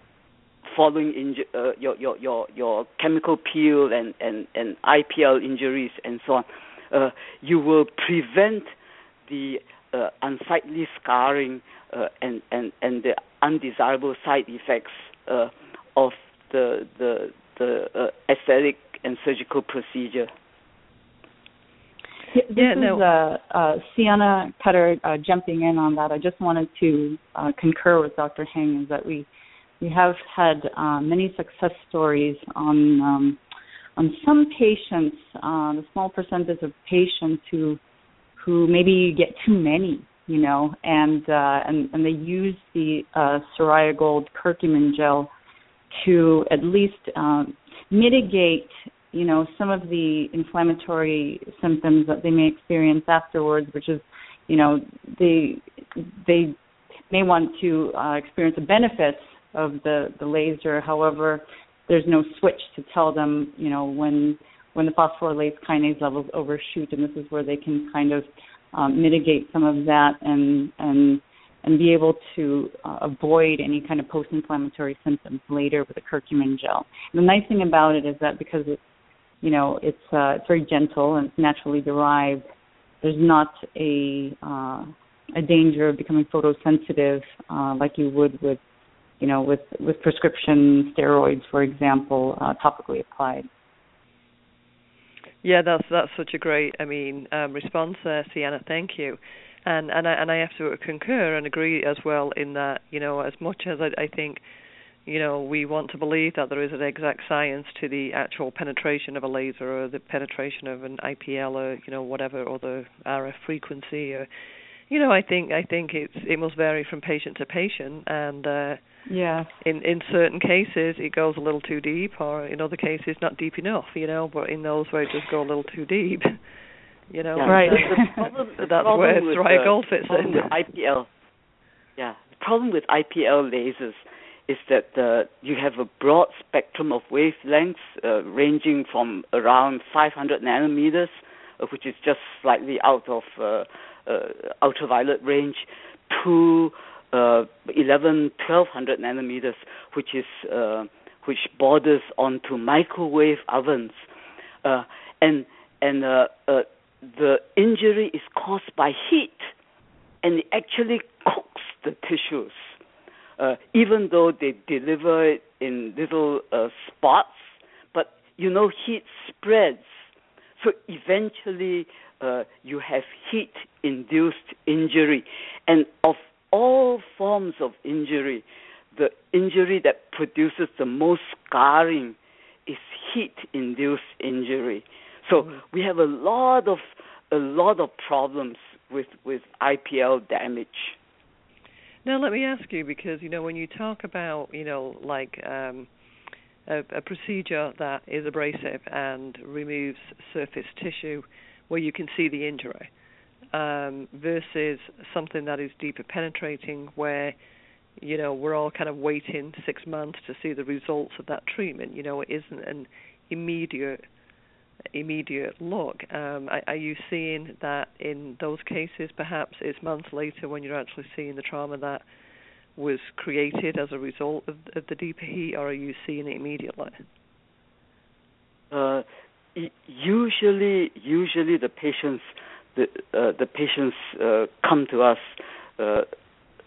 following inju- uh, your, your your your chemical peel and, and, and IPL injuries and so on, uh, you will prevent the uh, unsightly scarring uh, and, and and the undesirable side effects uh, of the the the uh, aesthetic and surgical procedure. This yeah, is uh, uh, Sienna Cutter uh, jumping in on that. I just wanted to uh, concur with Dr. Heng is that we we have had uh, many success stories on um, on some patients, uh, the small percentage of patients who who maybe get too many, you know, and uh, and and they use the uh, Psoria Gold curcumin gel to at least um, mitigate, you know, some of the inflammatory symptoms that they may experience afterwards, which is, you know, they they may want to uh, experience the benefits of the the laser. However, there's no switch to tell them, you know, when when the phosphorylase kinase levels overshoot, and this is where they can kind of um, mitigate some of that and and and be able to uh, avoid any kind of post-inflammatory symptoms later with a curcumin gel. And the nice thing about it is that because it's you know it's uh, it's very gentle and it's naturally derived, there's not a uh, a danger of becoming photosensitive uh, like you would with you know, with with prescription steroids, for example, uh, topically applied. Yeah, that's that's such a great, I mean, um, response there, Sienna. Thank you, and and I and I have to concur and agree as well in that you know as much as I, I think you know we want to believe that there is an exact science to the actual penetration of a laser or the penetration of an IPL or you know whatever other RF frequency or you know I think I think it's it must vary from patient to patient and. uh yeah. In in certain cases, it goes a little too deep, or in other cases, not deep enough. You know, but in those where it does go a little too deep, you know, yeah. right. The, problem, the that's where with, Psoria Gold fits in. With IPL, yeah. The problem with IPL lasers is that uh, you have a broad spectrum of wavelengths uh, ranging from around 500 nanometers, uh, which is just slightly out of uh, uh, ultraviolet range, to uh, 11, 1200 nanometers, which is which borders onto microwave ovens, and and the injury is caused by heat, and it actually cooks the tissues, uh, even though they deliver it in little uh, spots. But you know, heat spreads, so eventually uh, you have heat-induced injury, and of all forms of injury, the injury that produces the most scarring is heat-induced injury. So mm-hmm. we have a lot of a lot of problems with with IPL damage. Now let me ask you because you know when you talk about you know like um, a, a procedure that is abrasive and removes surface tissue where you can see the injury um, versus something that is deeper penetrating where you know we're all kind of waiting six months to see the results of that treatment. You know, it isn't an immediate immediate look. Um, are, you seeing that in those cases? Perhaps it's months later when you're actually seeing the trauma that was created as a result of, of the deeper heat, or are you seeing it immediately? Uh, usually, usually the patients the uh, the patients uh, come to us uh,